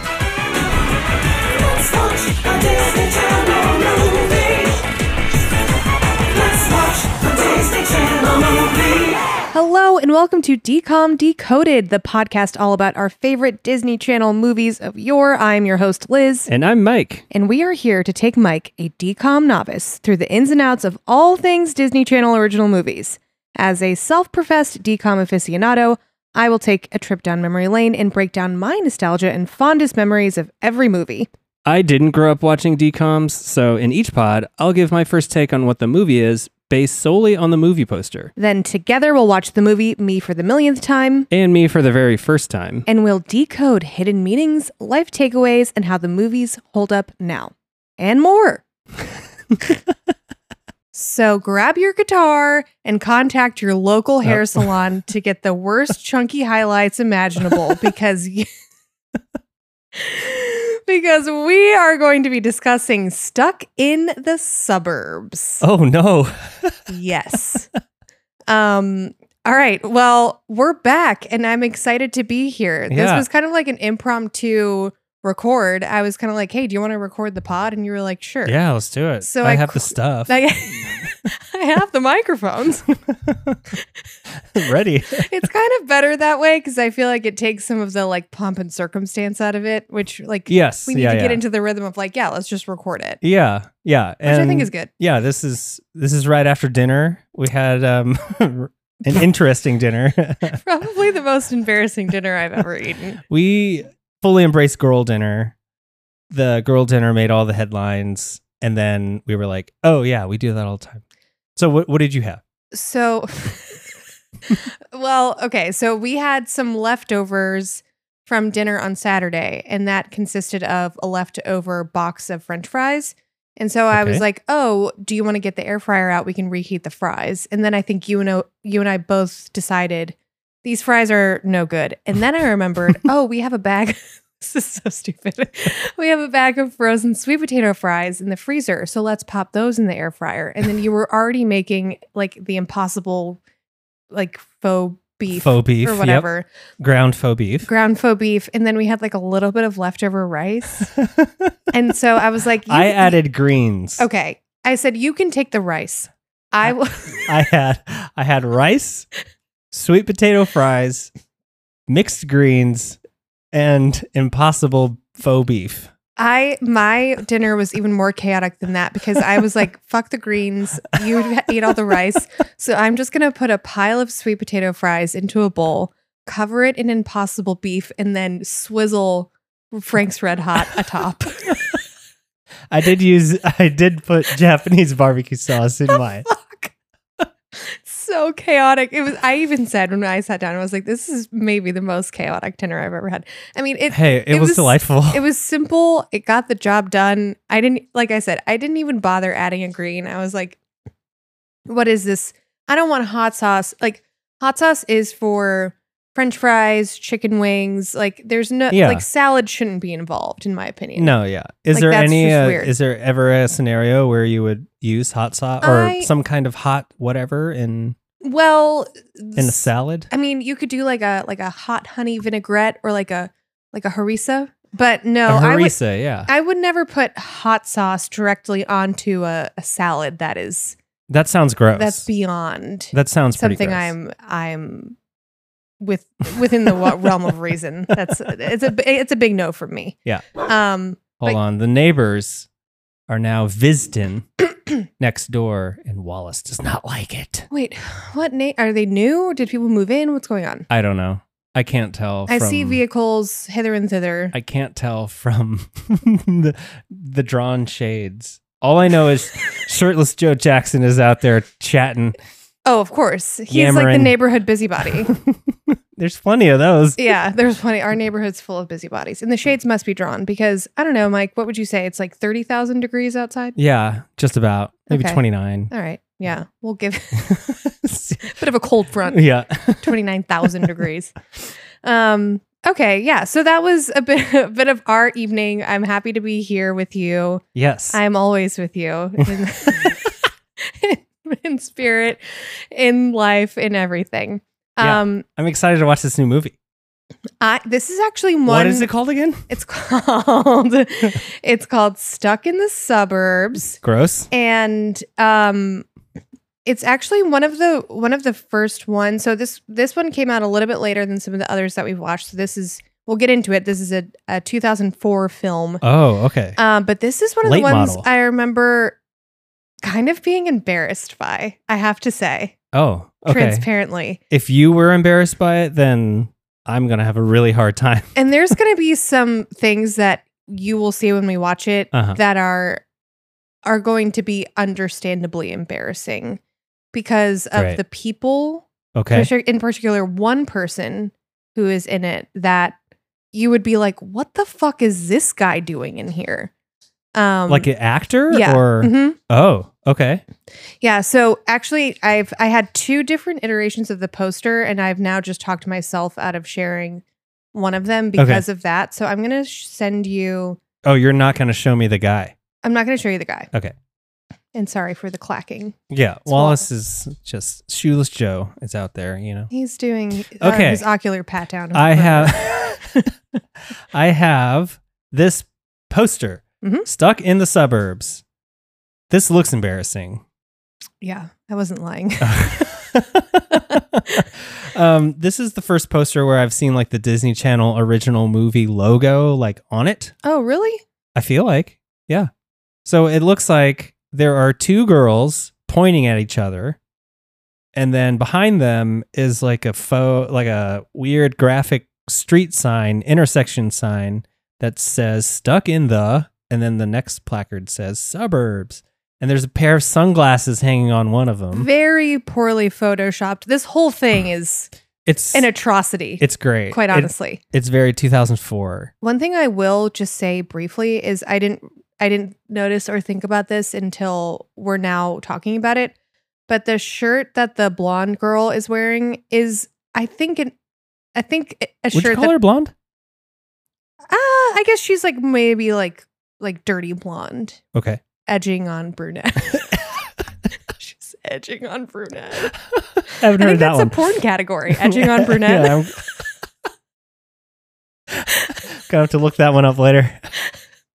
Let's watch a Disney Channel movie. Let's watch a Disney Channel movie. Hello and welcome to Decom Decoded, the podcast all about our favorite Disney Channel movies of yore. I'm your host, Liz, And I'm Mike. and we are here to take Mike, a decom novice, through the ins and outs of all things Disney Channel original movies. As a self professed decom aficionado, I will take a trip down memory lane and break down my nostalgia and fondest memories of every movie. I didn't grow up watching DCOMs, so in each pod, I'll give my first take on what the movie is based solely on the movie poster Then together we'll watch the movie Me for the Millionth Time, and me for the very first time. and we'll decode hidden meanings, life takeaways, and how the movies hold up now, and more. so grab your guitar and contact your local hair Oh. salon to get the worst chunky highlights imaginable because y- because we are going to be discussing Stuck in the Suburbs. Oh no. Yes. um all right. Well, we're back and I'm excited to be here. This Yeah. was kind of like an impromptu record. I was kind of like, "Hey, do you want to record the pod?" and you were like, "Sure." Yeah, let's do it. So I, I have the qu- stuff I, I have the microphones. ready. It's kind of better that way because I feel like it takes some of the like pomp and circumstance out of it, which like Yes. we need yeah, to yeah. get into the rhythm of like, yeah, let's just record it, Yeah. Yeah. which I think is good. Yeah, this is this is right after dinner. We had um an interesting dinner. Probably the most embarrassing dinner I've ever eaten. we fully embraced girl dinner. The girl dinner made all the headlines, and then we were like, "Oh yeah, we do that all the time." So what what did you have? So, well, okay. So we had some leftovers from dinner on Saturday, and that consisted of a leftover box of French fries. And so I was Okay. like, "Oh, do you want to get the air fryer out? We can reheat the fries." And then I think you and o- you and I both decided these fries are no good. And then I remembered, "Oh, we have a bag." this is so stupid. we have a bag of frozen sweet potato fries in the freezer, so let's pop those in the air fryer. And then you were already making like the impossible, like faux beef Faux beef, or yep. whatever, Ground faux beef. ground faux beef, and then we had like a little bit of leftover rice. and so I was like, I you- added greens. Okay, I said you can take the rice. I will. I had I had rice, sweet potato fries, mixed greens, and impossible faux beef. I my dinner was even more chaotic than that because I was like, "Fuck the greens! You eat all the rice." So I'm just gonna put a pile of sweet potato fries into a bowl, cover it in impossible beef, and then swizzle Frank's Red Hot atop. I did use I did put Japanese barbecue sauce in mine. so chaotic. It was. I even said when I sat down, I was like, "This is maybe the most chaotic dinner I've ever had." I mean, it Hey, it, It was, was- delightful. it was simple. It got the job done. I didn't, like I said, I didn't even bother adding a green. I was like, what is this? I don't want hot sauce. Like, hot sauce is for french fries, chicken wings. Like, there's no, Yeah. like, salad shouldn't be involved, in my opinion. no, yeah. Is Like, there that's any? just Uh, weird. is there ever a scenario where you would use hot sauce or I- some kind of hot whatever in Well, in a salad? I mean, you could do like a, like a hot honey vinaigrette or like a, like a harissa, but no, a I would, harissa, yeah. I would never put hot sauce directly onto a, a salad. That is, that sounds gross. that's beyond. that sounds pretty something gross. I'm I'm with within the wa- realm of reason. That's it's a bi- it's a big no for me. Yeah. Um. Hold like- on, the neighbors are now visiting next door, and Wallace does not like it. Wait. What name are they new? Did people move in? What's going on? I don't know. I can't tell. I see from- vehicles hither and thither. I can't tell from the, the drawn shades. All I know is shirtless Joe Jackson is out there chatting. oh, of course. He's like the Yammering. neighborhood busybody. There's plenty of those. yeah. There's plenty. Our neighborhood's full of busybodies, and the shades must be drawn because I don't know, Mike. What would you say? It's like thirty thousand degrees outside. Yeah, just about. Maybe Okay. 29. All right. Yeah. We'll give a bit of a cold front. yeah. 29,000 degrees. Um okay, yeah. So that was a bit a bit of our evening. I'm happy to be here with you. Yes. I'm always with you in, in spirit, in life, in everything. Yeah. Um I'm excited to watch this new movie. I this is actually one. what is it called again? It's called. it's called Stuck in the Suburbs. Gross. and um it's actually one of the one of the first ones so this this one came out a little bit later than some of the others that we've watched so this is we'll get into it this is a, a 2004 film Oh, okay. um but this is one of Late the ones model. i remember kind of being embarrassed by i have to say Oh, okay. transparently If you were embarrassed by it, then I'm gonna have a really hard time. and there's going to be some things that you will see when we watch it Uh-huh. that are are going to be understandably embarrassing because of Right. the people Okay. partic- in particular one person who is in it that you would be like what the fuck is this guy doing in here um Like an actor yeah or mhm. oh, okay. yeah so actually i've i had two different iterations of the poster and i've now just talked myself out of sharing one of them because of that so i'm gonna sh- send you Oh, you're not gonna show me the guy. i'm not gonna show you the guy Okay. and sorry for the clacking Yeah, It's Wallace is just shoeless Joe. It's out there, you know. he's doing uh, Okay. his ocular pat down I have, I have this poster Mhm. stuck in the suburbs. This looks embarrassing. yeah i wasn't lying um, this is the first poster where I've seen like the Disney Channel original movie logo like on it. oh really I feel like, yeah. So it looks like there are two girls pointing at each other, and then behind them is like a faux, like a weird graphic street sign, intersection sign that says "stuck in the," and then the next placard says "suburbs." And there's a pair of sunglasses hanging on one of them. very poorly photoshopped. This whole thing is It's an atrocity, it's great. quite It- honestly. it's very 2004. One thing I will just say briefly is I didn't I didn't notice or think about this until we're now talking about it. But the shirt that the blonde girl is wearing is I think an I think a Would you shirt call that her blonde? ah, I guess she's like maybe like like dirty blonde, Okay. edging on brunette. she's edging on brunette. I haven't I think heard that that's one. a porn category. Edging on brunette. Yeah, I'm- Gonna have to look that one up later.